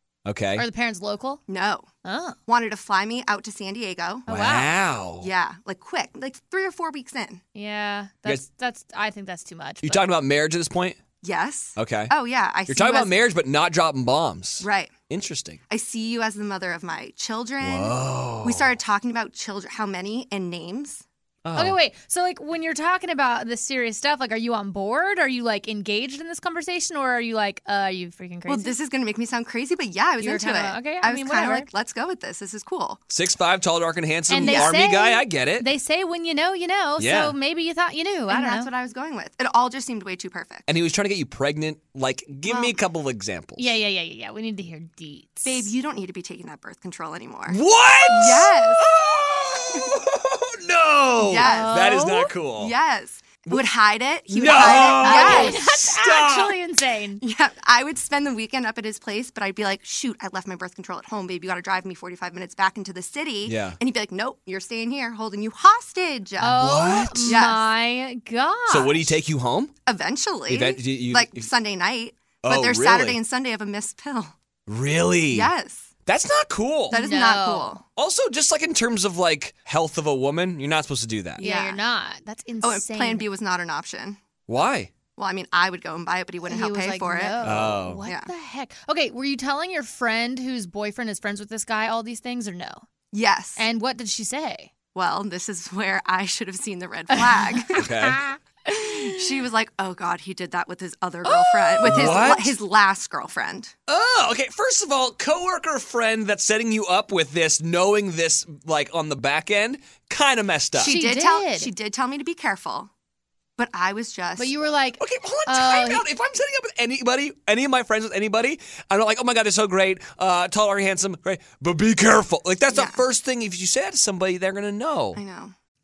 Okay. Are the parents local? No. Oh. Wanted to fly me out to San Diego. Oh, wow. wow. Yeah. Like quick, like three or four weeks in. Yeah. That's that's I think that's too much. You but- talking about marriage at this point? Yes. Okay. Oh yeah. I see You're talking you about as- marriage, but not dropping bombs. Right. Interesting. I see you as the mother of my children. Whoa. We started talking about children, how many and names. Oh. Okay, wait. So like when you're talking about this serious stuff, like are you on board? Are you like engaged in this conversation or are you like, uh, are you freaking crazy? Well, this is going to make me sound crazy, but yeah, I was You were into kinda- it. okay, I I, was mean, kind of whatever. like, let's go with this. This is cool. Six five, tall, dark, and handsome And they army say- guy. I get it. they say when you know, you know. Yeah. So maybe you thought you knew. I and don't that's know. what I was going with. It all just seemed way too perfect. and he was trying to get you pregnant. Like, give me Well- a couple of examples. yeah, yeah, yeah, yeah, yeah. We need to hear deets. Babe, you don't need to be taking that birth control anymore. What? Yes. Oh, no. Yes. That is not cool. Yes. Would hide it. He would No. hide it. Yes. That's Stop. actually insane. Yeah, I would spend the weekend up at his place, but I'd be like, shoot, I left my birth control at home, babe. You got to drive me 45 minutes back into the city. Yeah. And he'd be like, nope, you're staying here, holding you hostage. Oh What? Yes. my god. So, would he take you home? Eventually. Event- you- you- like if- Sunday night. But Oh, there's really? Saturday and Sunday of a missed pill. Really? Yes. That's not cool. That is No. not cool. also, just like in terms of like health of a woman, you're not supposed to do that. yeah, Yeah. you're not. That's insane. Oh, and Plan B was not an option. Why? Well, I mean, I would go and buy it, but he wouldn't he help was pay like, for it. no. Oh. What Yeah. the heck? Okay, were you telling your friend whose boyfriend is friends with this guy all these things or no? Yes. And what did she say? well, this is where I should have seen the red flag. Okay. she was like, "Oh God, he did that with his other girlfriend, with his What? his last girlfriend." Oh, okay. First of all, coworker friend that's setting you up with this, knowing this like on the back end, kind of messed up. She, She did, tell did. she did tell me to be careful, but I was just But you were like, Okay, hold on, Uh, Oh, time he- out. If I'm setting up with anybody, any of my friends with anybody, I'm not like, oh my god, they're so great, uh, tall, dark, handsome, great. But be careful. Like that's Yeah. the first thing. If you say that to somebody, they're gonna know. I know.